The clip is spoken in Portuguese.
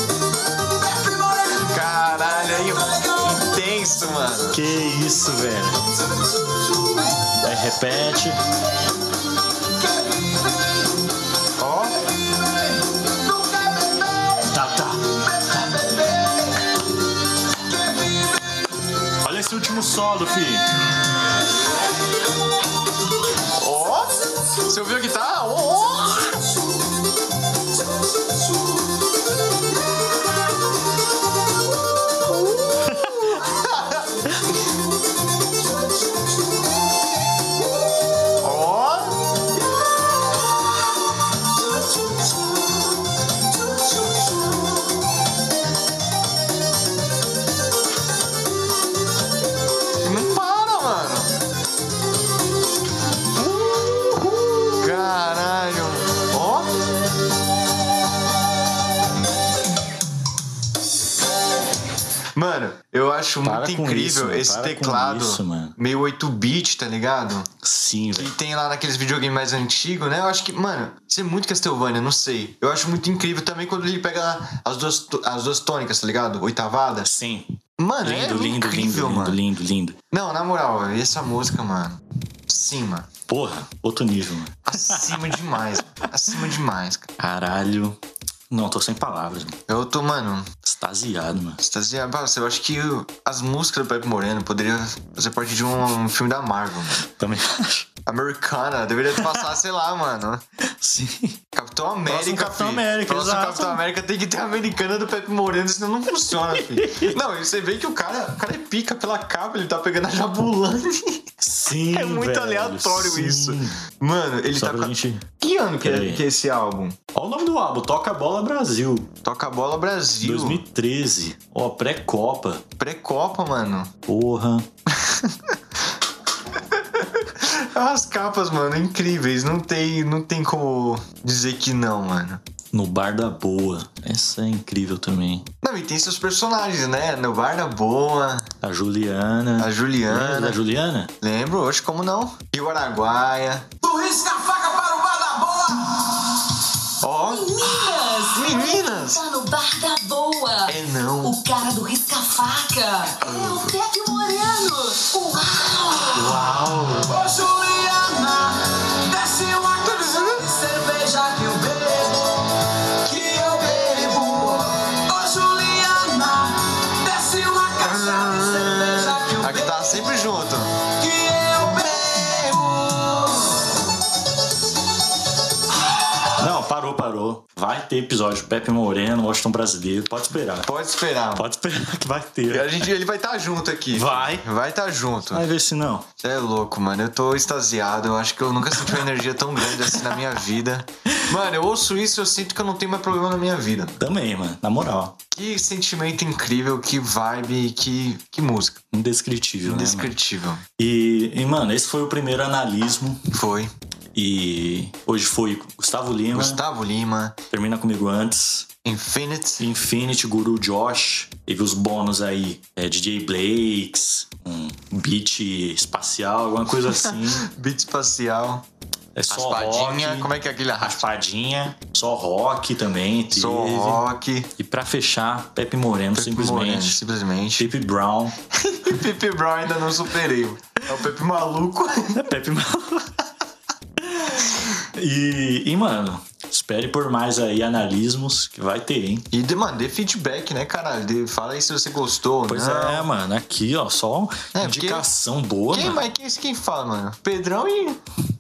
Pepe Moreno, Caralho, aí, tá legal. intenso, mano. Que isso, velho. Aí repete. Quer viver? Ó. Não quer beber? Tá, tá. Beber, beber. Quer viver? Olha esse último solo, fi. Ó. Você ouviu a guitarra? Ó. ó. Ó. Não para, mano. Caralho. Ó. Mano, eu acho Para muito com isso, incrível mano. esse Para com teclado isso, mano. meio 8-bit, tá ligado? Sim, Que velho. tem lá naqueles videogames mais antigos, né? Eu acho que, mano, isso é muito Castlevania, não sei. Eu acho muito incrível também quando ele pega as duas, to- as duas tônicas, tá ligado? Oitavadas. Sim. Mano, é Lindo, lindo, incrível, lindo, mano. lindo, lindo, lindo. Não, na moral, essa música, mano. Sim, mano. Porra, outro nível, mano. Acima demais. acima demais, cara. Caralho. Não, tô sem palavras, mano. Eu tô, mano, Extasiado, mano. extasiado. Bah, Eu acho que o- as músicas do Pepe Moreno poderiam fazer parte de um, um filme da Marvel, mano. Também acho. Americana, deveria passar, sei lá, mano. Sim. Capitão América. Próximo Capitão filho. América, Próximo exato. Capitão América tem que ter a americana do Pepe Moreno, senão não funciona, filho. Não, e você vê que o cara, o cara é pica pela capa, ele tá pegando a Jabulani. Sim, É muito velho, aleatório sim. isso. Mano, ele Só tá pra com. a- gente... Que ano que é, Peraí. que é esse álbum? Olha o nome do álbum, Toca a Bola Brasil, Toca a Bola Brasil. 2013. Ó, pré-copa. Pré-Copa, mano. Porra. Ah, As capas, mano, é incríveis. Não tem, não tem como dizer que não, mano. No Bar da Boa. Essa é incrível também. Não, e tem seus personagens, né? No Bar da Boa, A Juliana. É, a Juliana. A Hum, Juliana? Lembro, hoje como não? E o Araguaia. Tu risca a faca para o bar da bola. Meninas! Ah. Meninas! Tá no bar da boa! É não. O cara do risca-faca! É o Pepe Moreno! Uau! Uau! Ô Juliana, desce uma coisa de cerveja que eu bebo, que eu bebo. Ô Juliana, desce uma caixa de cerveja que eu Aqui bebo, tá sempre junto. que eu bebo. Não, parou, parou. Vai ter episódio Pepe Moreno, Washington Brasileiro. Pode esperar. Pode esperar. Pode esperar que vai E A ter. gente, ele vai estar junto aqui. Vai. Vai estar junto. Vai ver se não. Você é louco, mano. Eu tô extasiado. Eu acho que eu nunca senti uma energia tão grande assim na minha vida. Mano, eu ouço isso e eu sinto que eu não tenho mais problema na minha vida. Também, mano. Na moral. Que sentimento incrível, que vibe, que, que música. Indescritível, né? mano? Indescritível. E, e, mano, esse foi o primeiro analismo. Foi. E hoje foi Gustavo Lima. Gustavo Lima, Termina comigo antes. Infinite. Infinity, Guru Josh. Teve os bônus aí. é, DJ Blakes. Um beat espacial, alguma coisa assim. Beat espacial. É só Raspadinha. rock. Como é que é aquele raspa? Raspadinha. Só rock também teve. Sou rock. E pra fechar, Pepe Moreno, Pepe simplesmente. Moreno, simplesmente. Pepe Brown. E Pepe Brown ainda não superei. É o Pepe maluco. É Pepe Brown. e, e, mano, espere por mais aí analismos que vai ter, hein? E de- mano, dê feedback, né, caralho? Dê- Fala aí se você gostou ou Pois não. é, mano. Aqui, ó, só É, porque- indicação boa, Quem, mano. mas quem, quem fala, mano? Pedrão e